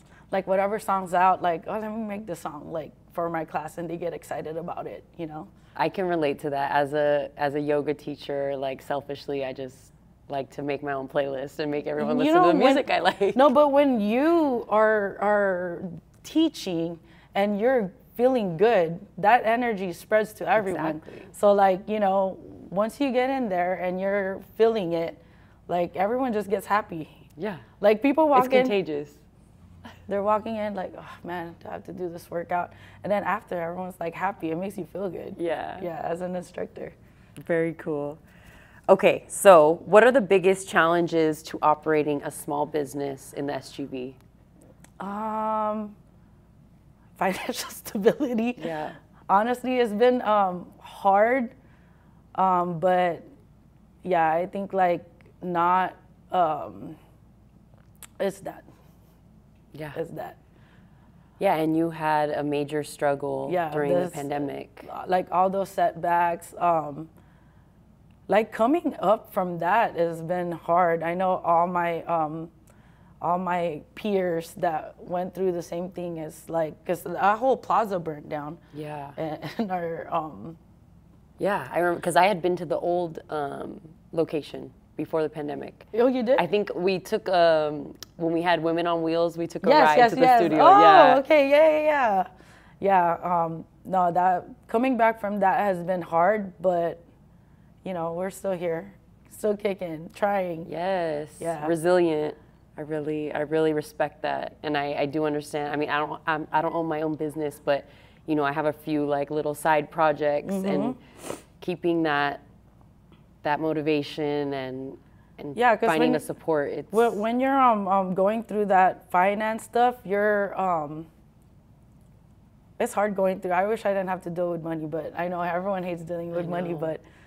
like whatever song's out, like oh let me make this song like for my class, and they get excited about it. You know. I can relate to that as a as a yoga teacher. Like selfishly, I just like to make my own playlist and make everyone You listen to know, the when- music I like. No, but when you are are teaching and you're feeling good, that energy spreads to everyone. Exactly. So like, you know, once you get in there and you're feeling it, like everyone just gets happy. Yeah, Like people it's walk in, contagious. They're walking in like, oh man, I have to do this workout. And then after everyone's like happy, it makes you feel good. Yeah. Yeah, as an instructor. Very cool. Okay, so what are the biggest challenges to operating a small business in the SGV? Um, financial stability. Yeah. Honestly, it's been um, hard, um, but yeah, I think like not. Um, it's that. Yeah. It's that. Yeah, and you had a major struggle Yeah, during the pandemic. Like all those setbacks. Um, like coming up from that has been hard. I know all my um, all my peers that went through the same thing as like because our whole plaza burned down. Yeah. and, and our um, Yeah, I remember because I had been to the old um, location before the pandemic. oh you did I think we took um, when we had Women on Wheels. We took a yes ride yes to the yes studio. oh yeah. okay yeah yeah yeah yeah um, no that coming back from that has been hard but you know we're still here still kicking trying Yes. Yeah. Resilient. I really, I really respect that, and I, I do understand. I mean, I don't, I'm, I don't own my own business, but you know, I have a few like little side projects, Mm-hmm. and keeping that, that motivation and and Yeah, finding when- the support. It's When, when you're um, um, going through that finance stuff, you're um, it's hard going through. I wish I didn't have to deal with money, but I know everyone hates dealing with money. But